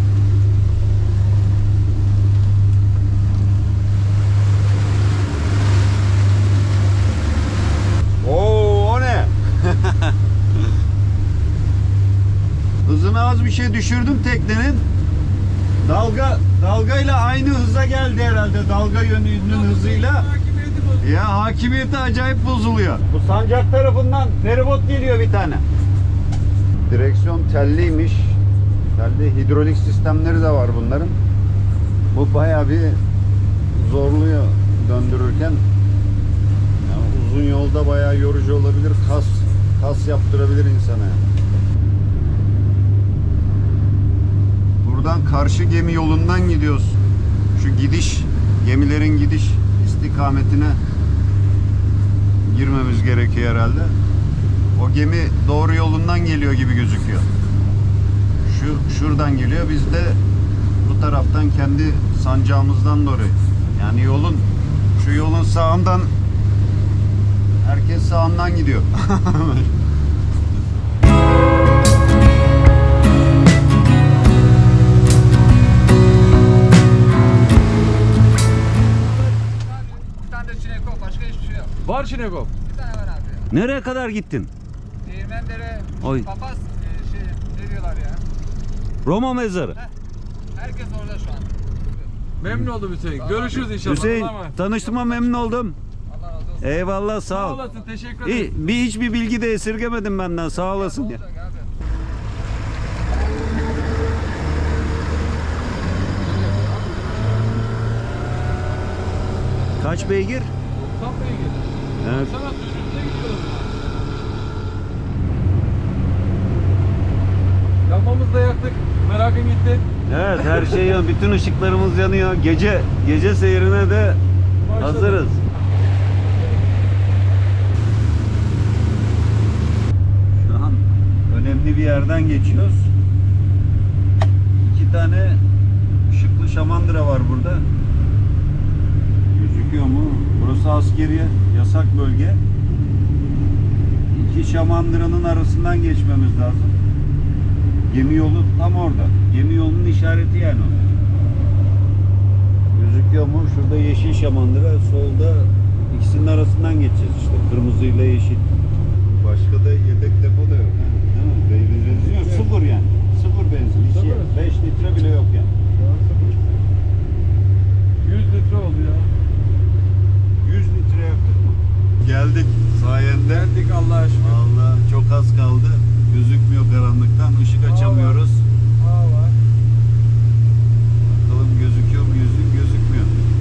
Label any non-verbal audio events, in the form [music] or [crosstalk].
Oo o ne? Hızını az bir şey düşürdüm teknenin. Dalga dalgayla aynı hıza geldi herhalde dalga yönünün hızıyla. Ya hakimiyeti acayip bozuluyor. Bu sancak tarafından feribot geliyor bir tane. Direksiyon telliymiş. Telde hidrolik sistemleri de var bunların. Bu bayağı bir zorluyor döndürürken. Yani uzun yolda bayağı yorucu olabilir. Kas kas yaptırabilir insana. Buradan karşı gemi yolundan gidiyoruz. Şu gidiş, gemilerin gidiş istikametine girmemiz gerekiyor herhalde. O gemi doğru yolundan geliyor gibi gözüküyor. Şu şuradan geliyor. Biz de bu taraftan kendi sancağımızdan doğru. Yani yolun şu yolun sağından herkes sağından gidiyor. [laughs] Var Çinekop. Bir tane var abi. Nereye kadar gittin? Değirmendere Oy. papaz e, şey ne diyorlar ya. Roma mezarı. Herkes orada şu an. Memnun oldum Hüseyin. Görüşürüz inşallah. Hüseyin Allah'a emanet. tanıştığıma memnun oldum. Allah razı olsun. Eyvallah sağ Sağ ol. olasın. Teşekkür ederim. İyi, bir hiçbir bilgi de esirgemedin benden. Sağ olasın ya. Olacak abi. Kaç beygir? Tam beygir. Evet. Lambamızı da yaktık. Merakın gitti. Evet her şey yanıyor. Bütün ışıklarımız yanıyor. Gece gece seyrine de Başladık. hazırız. Şu an önemli bir yerden geçiyoruz. İki tane ışıklı şamandıra var burada. Gözüküyor mu? Burası askeriye, yasak bölge. İki şamandıranın arasından geçmemiz lazım. Gemi yolu tam orada. Gemi yolunun işareti yani o. Gözüküyor mu? Şurada yeşil şamandıra, solda ikisinin arasından geçeceğiz işte. Kırmızıyla yeşil. Başka da yedek depo da yok. Değil mi? Benzin yok. Sıfır yani. Sıfır benzin. Hiç Sıfır. 5 litre bile yok yani. 100 litre oldu ya. 100 litre yaktık mı? Geldik sayende. Geldik Allah'a şükür. Vallahi çok az kaldı. Gözükmüyor karanlıktan. Işık açamıyoruz. Aa var. Bakalım gözüküyor mu yüzük gözükmüyor.